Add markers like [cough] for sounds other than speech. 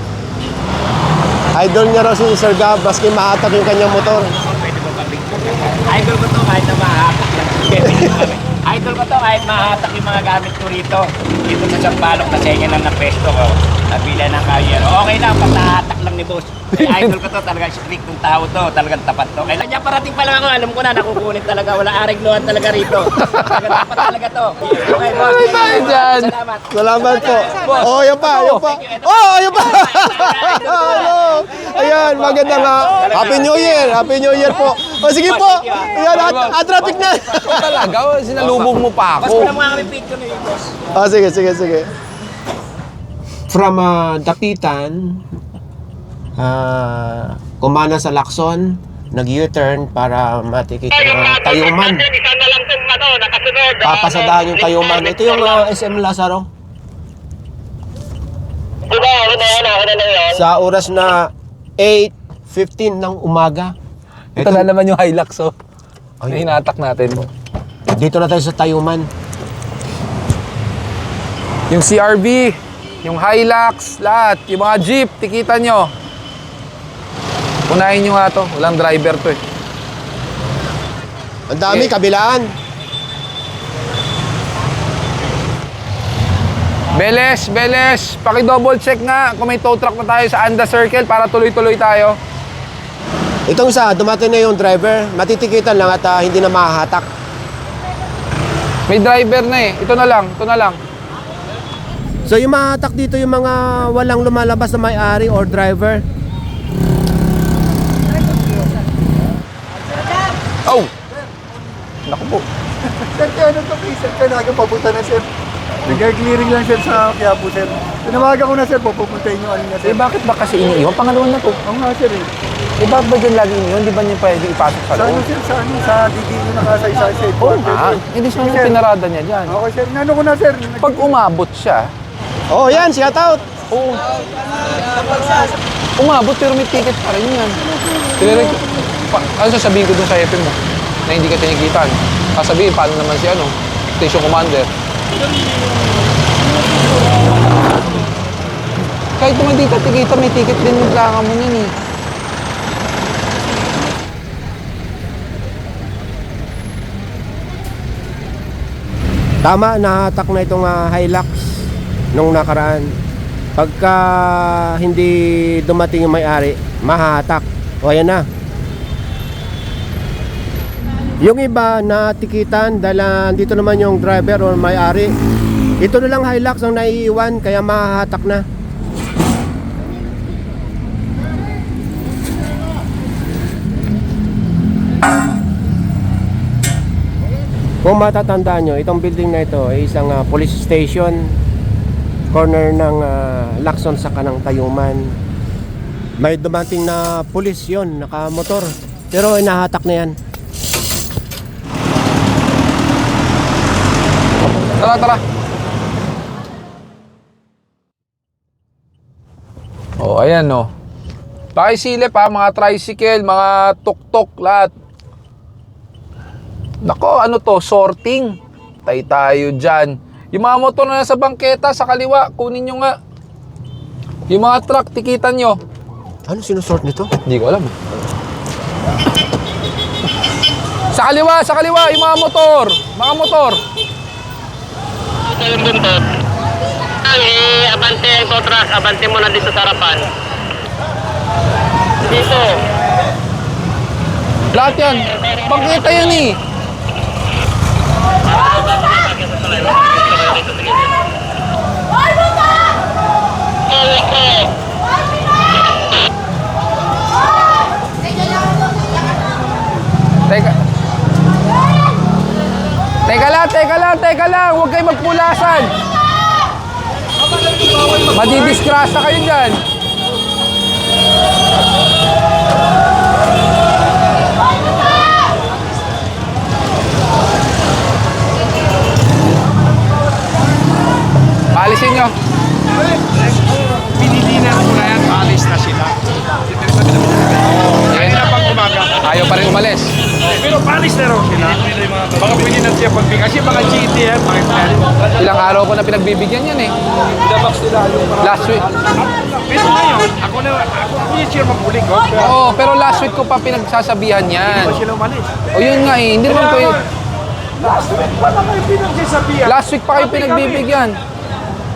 Idol niya raw si Sir Gab, maski mahatak yung kanyang motor. Pwede mo pabig. Idol ko to kahit na mahatak lang. Idol ko to kahit mahatak yung mga gamit ko rito. Dito sa Sampalok na senya lang na pesto ko. Nabila ng kayero. Okay lang, patahatak lang ni boss. Ay, [laughs] idol ko to, talagang strict ng tao to. Talagang tapat to. Kailan niya parating pa lang ako, alam ko na, nakukunin talaga. Wala arigluhan talaga rito. [laughs] Talagang tapat talaga to. Okay, boss. Ay, tayo dyan. Salamat. Salamat po. Oh, yan pa, yan pa. Oh, yan pa. [laughs] Hello. Ayan, maganda nga. Happy New Year. Happy New Year po. O sige po. Ayan, at, at traffic na. Talaga, sinalubog mo pa Boss, ako. wala mo nga kami picture na yun, boss. Ah, sige, sige, sige. From uh, Dapitan, uh, kumana sa Lacson, nag-U-turn para matikit yung uh, Tayuman. Ano, nakasunod. ah, Papasadaan yung Tayuman. Ito yung uh, SM Lazaro. Diba, ako na yan, ako na yan. Sa oras na 8.15 ng umaga. Ito na naman yung Hilux oh. Ay. hinatak natin. Dito na tayo sa Tayuman. Yung CRV, yung Hilux, lahat. Yung mga Jeep, tikita nyo. Unahin nyo nga to. Walang driver to eh. Ang dami, Okay. kabilaan. Beles, Beles, paki-double check nga kung may tow truck na tayo sa Anda Circle para tuloy-tuloy tayo. Itong isa, dumating na yung driver. Matitikitan lang at ah, hindi na mahahatak. May driver na eh. Ito na lang, ito na lang. So yung mahatak dito yung mga walang lumalabas na may-ari or driver. Oh! Naku po. Sir, kaya ano to kay sir? Kaya nagpapunta na sir. Nag-clearing lang sir sa Quiapo sir. Tinawagan ko na sir, pupuntahin yung ano na sir. Eh bakit ba kasi iniiwan? Pangalawa na to. Oo nga sir eh. Eh bakit ba dyan lagi iniiwan? Di ba niya pwede ipasok sa Sa ano loob? sir, sa ano, sa DDU nakasay sa sa Oo nga. Hindi siya yung pinarada niya dyan. Okay sir, nano ko na sir. Pag umabot siya, Oh, yan, shout out. Oo. Umabot pero may ticket pa rin yan. Tinirek, pa, ano sasabihin ko dun sa FM mo na hindi ka tinikitan? Sasabihin, paano naman si ano, station commander? Kahit naman di ka tikita, may ticket din yung plaka mo yan eh. Tama, nahatak na itong ah, Hilux. Nung nakaraan. Pagka hindi dumating yung may-ari, mahahatak. O ayan na. Yung iba na tikitan dahil dito naman yung driver or may-ari. Ito na lang Hilux ang naiiwan kaya mahahatak na. Kung matatandaan nyo, itong building na ito ay isang ah, police station corner ng uh, Lacson sa kanang Tayuman. May dumating na pulis yon nakamotor. Pero inahatak na yan. Tara, tara. Oh, ayan no. Pakisilip ha, mga tricycle, mga tuk-tuk, lahat. Nako, ano to? Sorting. Tay tayo dyan. Yung mga motor na nasa bangketa, sa kaliwa, kunin nyo nga. Yung mga truck, tikitan nyo. Ano sinusort nito? Hindi ko alam. Sa kaliwa, sa kaliwa, yung mga motor. Mga motor. Ito yung buntot. Ang eh, abante ang tow truck. Abante mo na dito sa harapan. Dito. Lahat yan. Bangketa yan eh. Teka. Teka lang, teka lang, teka lang. Huwag kayo magpulasan. Madidiskrasa kayo dyan. Paalisin nyo. Pinilinan ko na yan, alis na sila. Kanina pang umaga. Ayaw pa rin umalis. Pero palis na raw sila. Baka pwede na siya pagbigay. Kasi mga yan, mga yan. Ilang araw ko na pinagbibigyan yan eh. Last week. Pero ngayon, ako na, ako, ako yung chairman muli ko. Oo, pero last week ko pa pinagsasabihan yan. pa sila umalis. O yun nga eh, hindi naman ko yun. Last week pa lang kayo pinagsasabihan. Last week pa kayo pinagbibigyan.